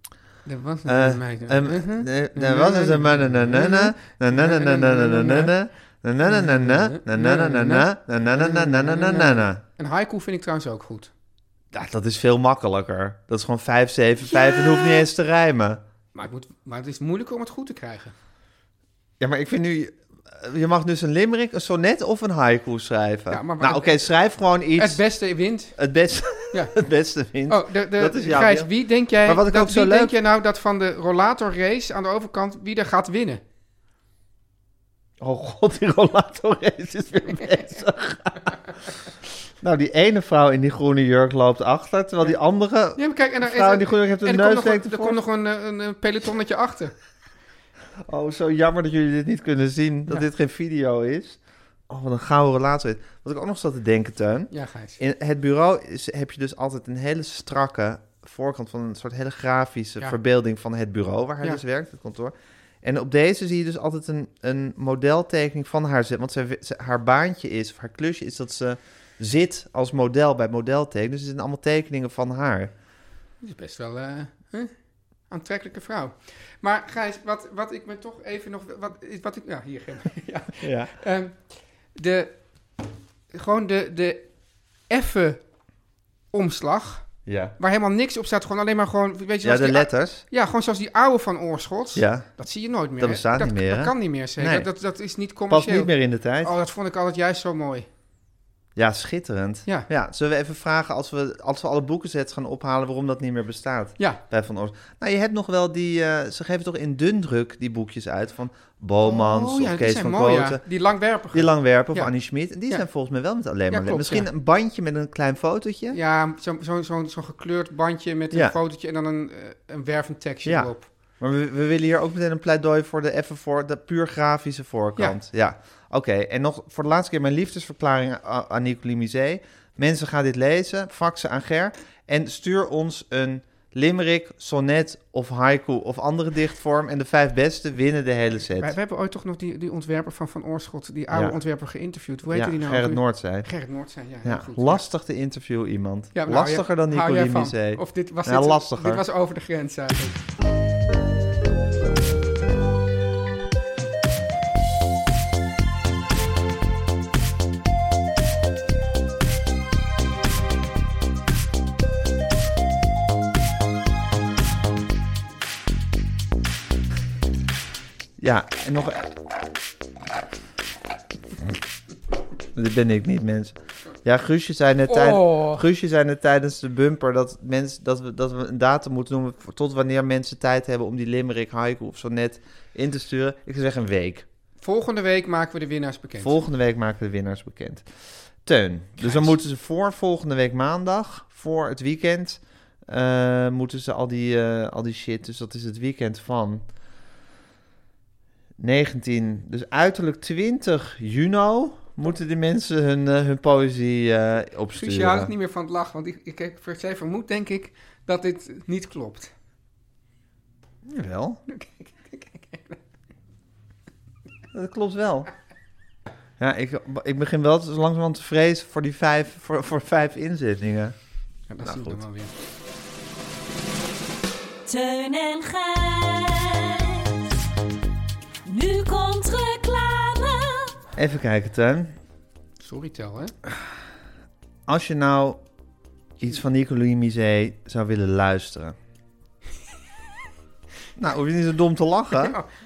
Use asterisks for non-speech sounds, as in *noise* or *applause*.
Dat was Eh, een meid. Mhm. ehm, Uh-huh. eh, daar was het een manananana, nananananananana, nanananana, nanananana, nananananananana. Een haiku vind ik trouwens ook goed. Ja, Dat is veel makkelijker. Dat is gewoon 5, 7, 5. Het hoeft niet eens te rijmen. Maar het, moet, maar het is moeilijker om het goed te krijgen. Ja, maar ik vind nu... Je mag dus een limerick, een sonnet of een haiku schrijven. Ja, maar- nou, oké, schrijf gewoon iets. Het beste wint. Het beste, Ja. *laughs* het beste vindt. Oh, de, de, Dat is jouw Gijs, deel. wie denk jij, Maar wat ik dat, ook zo wie leuk- denk jij nou dat van de rollatorrace aan de overkant, wie er gaat winnen? Oh god, die rollator race is weer bezig. *laughs* nou, die ene vrouw in die groene jurk loopt achter, terwijl die andere... Ja, maar kijk, en, daar- Vrouw in die groene heeft een en er komt neus nog tegen een- Er komt nog een, eh, een, een pelotonnetje achter. Oh, zo jammer dat jullie dit niet kunnen zien, dat Ja. dit geen video is. Oh, wat een gouden relatie. Wat ik ook nog zat te denken, Teun. Ja, Gijs. In het bureau is, heb je dus altijd een hele strakke voorkant van een soort hele grafische Ja. verbeelding van het bureau waar hij Ja. dus werkt, het kantoor. En op deze zie je dus altijd een, een modeltekening van haar zit. Want zij, ze- haar baantje is, of haar klusje is dat ze zit als model bij modeltekening. Dus het zijn allemaal tekeningen van haar. Dat is best wel eh, hè? aantrekkelijke vrouw. Maar Gijs, wat, wat ik me toch even nog... Wat, wat ik, ja, hier. *laughs* ja. Ja. Ehm, de, gewoon de, de effe omslag, Ja, waar helemaal niks op staat. Gewoon alleen maar gewoon... Weet je, ja zoals de die- letters. Ja, gewoon zoals die oude van Oorschot. Ja. Dat zie je nooit meer. Dat hè? bestaat niet meer, hè? Dat kan niet meer, zeker. Nee. Dat, dat is niet Past commercieel. niet meer in de tijd. Oh, dat vond ik altijd juist zo mooi. Ja, schitterend. Ja. zullen we even vragen als we, als we alle boekensets gaan ophalen waarom dat niet meer bestaat? Ja, Bij Van Oors. Nou, je hebt nog wel die. eh, ze geven toch in dundruk die boekjes uit van Bomans oh, ja, of die Kees zijn van mooi, ja. Kooten. Die langwerpige. Die Langwerpen of Ja. Annie Schmid. En die Ja. zijn volgens mij wel met alleen maar. klopt, Misschien ja. een bandje met een klein fotootje. Ja, zo'n zo, zo, zo'n gekleurd bandje met een Ja. fotootje en dan een, eh, een wervend tekstje Ja. erop. Maar we, we willen hier ook meteen een pleidooi voor de even voor de puur grafische voorkant. Ja. Oké, en nog voor de laatste keer mijn liefdesverklaring a- aan Nicolie Misé. Mensen gaan dit lezen, faxen aan Ger en stuur ons een limerick, sonnet of haiku of andere dichtvorm. En de vijf beste winnen de hele set. Wij, wij hebben ooit toch nog die, die ontwerper van Van Oorschot, die oude Ja. ontwerper geïnterviewd. Hoe heette ja, die nou? Gerrit ook weer? Noord zei. Gerrit Noord zijn, ja. heel Ja, goed. lastig te interviewen iemand. Ja, maar nou, Lastiger ja, dan hou jij Nicolie van? Misé. Of dit was, Ja, dit, lastiger. dit was over de grens eigenlijk. Ja, en nog... Dit ben ik niet, mensen. Ja, Guusje zei net, tijd- Oh. Guusje zei net tijdens de bumper dat, mensen dat, we, dat we een datum moeten noemen... voor- tot wanneer mensen tijd hebben om die limerick, haiku of zo net in te sturen. Ik zou zeggen een week. Volgende week maken we de winnaars bekend. Volgende week maken we de winnaars bekend. Teun, dus dan moeten ze voor volgende week maandag, voor het weekend... eh, moeten ze al die, eh, al die shit, dus dat is het weekend van... 19, dus uiterlijk 20 juni moeten de mensen hun, eh, hun poëzie eh, opsturen. Guus, je houdt niet meer van het lachen, want ik, ik, ik, zij vermoed, denk ik, dat dit niet klopt. Jawel. Dat klopt wel. Ja, ik, ik begin wel te- langzamerhand te vrezen voor die vijf, voor, voor vijf inzittingen. Ja, Nou, dat zie ik dan wel weer. Teun en Gijs. Nu komt reclame. Even kijken, Teun. Sorry, Tel, hè? Als je nou iets van Nicolie Misé zou willen luisteren. *laughs* nou, hoef je niet zo dom te lachen. Oh,